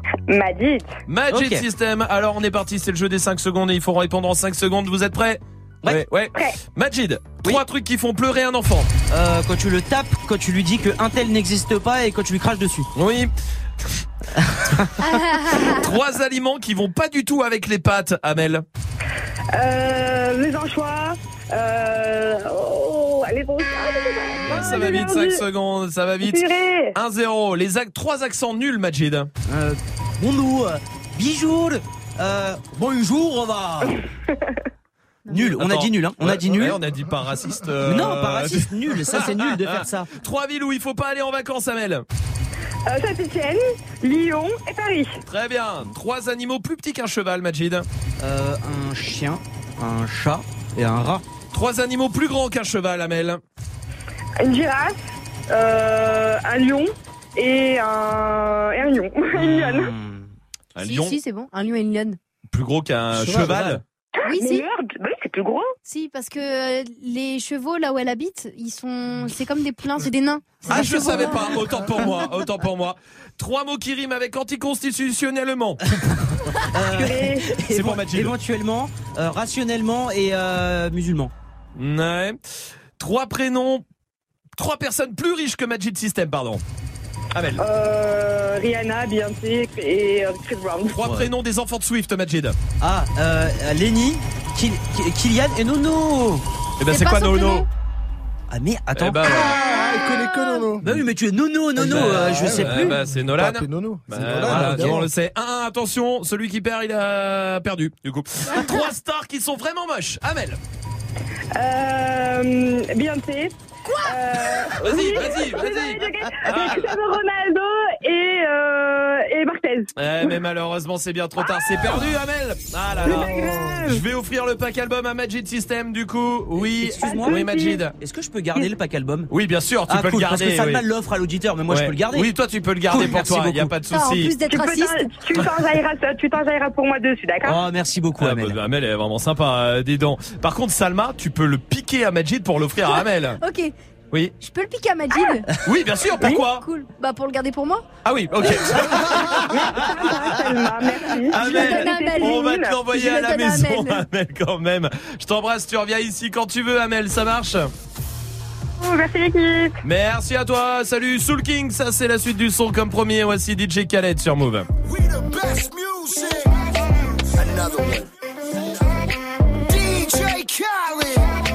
Magic Ok. System. Alors on est parti, c'est le jeu des 5 secondes et il faut répondre en 5 secondes. Vous êtes prêts? Ouais. ouais. Majid, trois trucs qui font pleurer un enfant. Euh, quand tu le tapes, quand tu lui dis que un tel n'existe pas et quand tu lui craches dessus. Oui. Trois aliments qui vont pas du tout avec les pâtes, Amel. Euh, les anchois. Euh, oh, anchois. Ah, ça va vite, 5 secondes, ça va vite. Purée. 1-0. Les ac- trois accents nuls, Majid. Euh, bonjour, bijour, euh, bonjour, on va. Nul, on a dit nul, hein. On Ouais, a dit ouais, nul. on a dit pas raciste. Non, pas raciste, nul. Ça, c'est nul de faire ça. Trois villes où il faut pas aller en vacances, Amel. Euh, Saint-Etienne, Lyon et Paris. Très bien. Trois animaux plus petits qu'un cheval, Majid. Euh, un chien, un chat et un rat. Trois animaux plus grands qu'un cheval, Amel. Une girafe, euh, un lion et un, et un lion. Une lionne. Un Si, lion si, c'est bon. Un lion et une lionne. plus gros qu'un Cheval. cheval. Oui, Mais si. merde, bah plus gros. Si, parce que euh, les chevaux, là où elle habite, ils sont. C'est comme des pleins, c'est des nains. Ah, des je chevaux. savais pas. Autant pour moi. Autant pour moi. Trois mots qui riment avec anticonstitutionnellement. Euh, C'est pour Majid. Éventuellement, euh, rationnellement et euh, musulman. Ouais. Trois prénoms. Trois personnes plus riches que Magic System, pardon. Amel. Euh, Rihanna, Beyoncé et euh, Chris Brown. Trois prénoms des enfants de Swift, Majid. Ah, euh, Lenny, Kil- Kylian et Nono. Eh ben, c'est quoi Nono Ah mais attends. Eh ben, ouais. il connaît que Nono. Bah oui, mais tu es Nono, Nono, euh, je sais Ouais, plus. bah, c'est Nolan. Pas Nono. Bah, C'est Nolan, voilà, évidemment. on le sait. Un, attention, celui qui perd, il a perdu. Du coup, trois stars qui sont vraiment moches. Amel. Euh, Beyoncé. Quoi Vas-y, vas-y, vas-y. Cristiano Ronaldo et, euh, et Barthez. Eh, mais malheureusement, c'est bien trop tard. C'est perdu, Amel. Ah là là. Je vais offrir le pack album à Majid System, du coup. Oui. Excuse-moi. Oui, Majid. Est-ce que je peux garder le pack album Oui, bien sûr, tu ah, peux cool, le garder. Parce que Salman oui. l'offre à l'auditeur, mais moi je peux le garder. Oui, toi, tu peux le garder Cool, pour toi. Il y a pas de Putain, en souci. plus d'être raciste. t'en- tu t'enjailleras tu t'enjailleras pour moi dessus, d'accord Oh, merci beaucoup, Ah, Amel. bah, Amel est vraiment sympa, euh, dis donc. Par contre, Salma, tu peux le piquer à Majid pour l'offrir à Amel. Ok, Oui. je peux le piquer à Majid Oui, bien sûr, pourquoi Cool. Bah pour le garder pour moi. Ah oui, ok. Merci. Amel, donne à Amel. on va te Je l'envoyer le à la donne à maison, Amel. Amel, quand même. Je t'embrasse, tu reviens ici quand tu veux, Amel, ça marche Merci l'équipe. Merci à toi, salut Soul King, ça c'est la suite du son comme premier, voici DJ Khaled sur Move. We the best music. Another one. DJ Khaled.